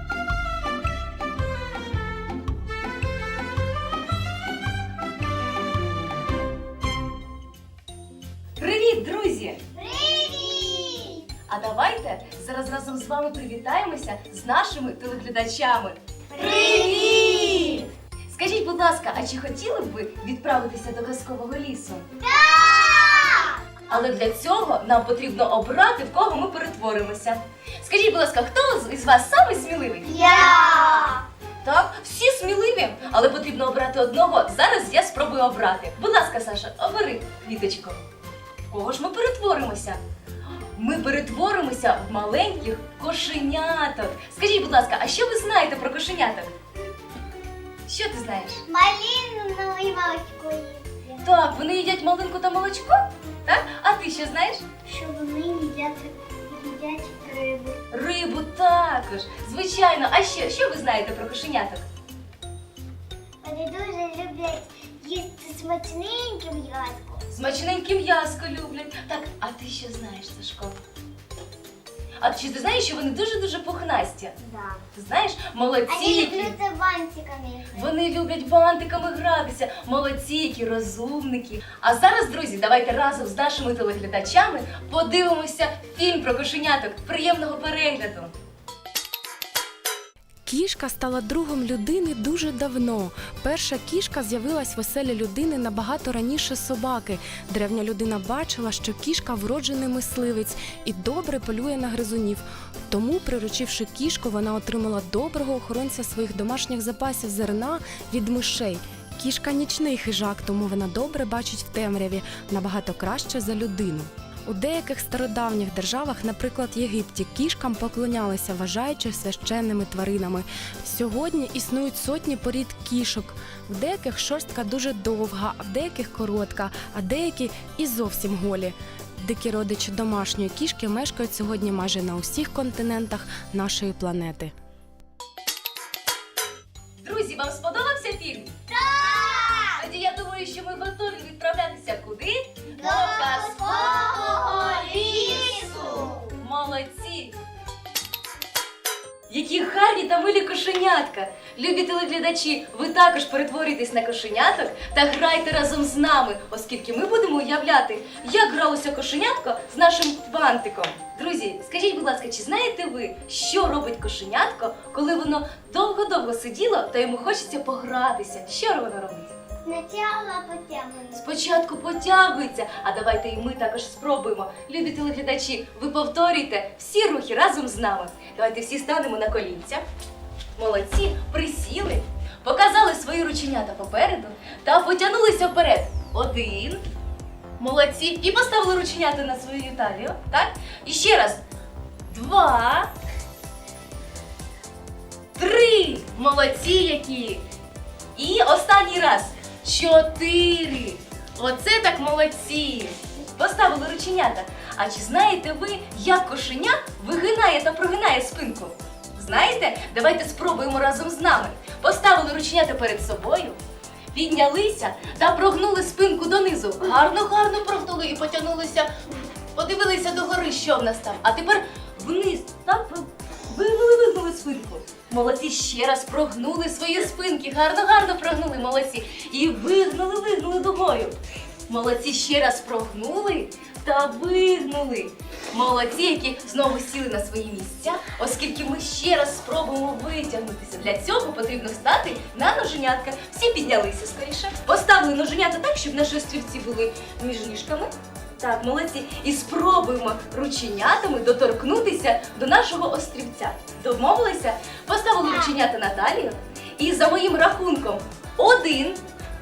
А давайте зараз разом з вами привітаємося з нашими телеглядачами. Привіт! Скажіть, будь ласка, а чи хотіли б ви відправитися до казкового лісу? Так! Але для цього нам потрібно обрати, в кого ми перетворимося. Скажіть, будь ласка, хто із вас самий сміливий? Я! Так, всі сміливі, але потрібно обрати одного. Зараз я спробую обрати. Будь ласка, Саша, обери квіточку. В кого ж ми перетворимося? Ми перетворимося в маленьких кошеняток. Скажіть, будь ласка, а що ви знаєте про кошеняток? Що ти знаєш? Малину і молочко їсти. Так, вони їдять малинку та молочко? Так? А ти що знаєш? Що вони їдять, їдять рибу. Рибу також. Звичайно. А ще що ви знаєте про кошеняток? Вони дуже люблять їсти смачненьке м'яско. Смачненьке м'яско люблять. Так, а ти що знаєш, Сашко? А чи ти знаєш, що вони дуже-дуже пухнасті? Да. Ти знаєш, молодці, Вони які... бантиками. Вони люблять бантиками гратися, молодці, які розумники. А зараз, друзі, давайте разом з нашими телеглядачами подивимося фільм про кошеняток. Приємного перегляду! Кішка стала другом людини дуже давно. Перша кішка з'явилась в оселі людини набагато раніше собаки. Древня людина бачила, що кішка вроджений мисливець і добре полює на гризунів. Тому, приручивши кішку, вона отримала доброго охоронця своїх домашніх запасів зерна від мишей. Кішка нічний хижак, тому вона добре бачить в темряві набагато краще за людину. У деяких стародавніх державах, наприклад Єгипті, кішкам поклонялися, вважаючи священними тваринами. Сьогодні існують сотні порід кішок. В деяких шорстка дуже довга, а в деяких коротка, а деякі і зовсім голі. Дикі родичі домашньої кішки мешкають сьогодні майже на усіх континентах нашої планети. Друзі, вам сподобався фільм? Так! Тоді я думаю, що ми готові відправлятися куди? До Які та милі кошенятка! Любі телеглядачі, ви також перетворюйтесь на кошеняток та грайте разом з нами, оскільки ми будемо уявляти, як гралося кошенятко з нашим бантиком. Друзі, скажіть, будь ласка, чи знаєте ви, що робить кошенятко, коли воно довго-довго сиділо та йому хочеться погратися? Що воно робить? Спочатку потягнемо. Спочатку потягується, а давайте і ми також спробуємо. Любі телеглядачі, ви повторюйте всі рухи разом з нами. Давайте всі станемо на колінця. Молодці, присіли, показали свої рученята попереду та потягнулися вперед. Один. Молодці. І поставили рученята на свою талію. Так? І ще раз. Два. Три. Молодці які. І останній раз. Чотири. Оце так молодці. Поставили рученята. А чи знаєте ви, як кошеня вигинає та прогинає спинку? Знаєте? Давайте спробуємо разом з нами. Поставили рученята перед собою, піднялися та прогнули спинку донизу. Гарно, гарно прогнули і потягнулися. Подивилися догори, що в нас там. А тепер вниз. Так, вигнули, вигнули спинку. Молодці ще раз прогнули свої спинки. Гарно, гарно прогнули, молодці. І вигнули, вигнули дугою. Молодці ще раз прогнули та вигнули. Молодці, які знову сіли на свої місця, оскільки ми ще раз спробуємо витягнутися. Для цього потрібно стати на ноженятка. Всі піднялися скоріше. Поставили ноженята так, щоб наші острівці були між ніжками. Так, молодці. І спробуємо рученятами доторкнутися до нашого острівця. Домовилися? Поставили рученята на талію. І за моїм рахунком один.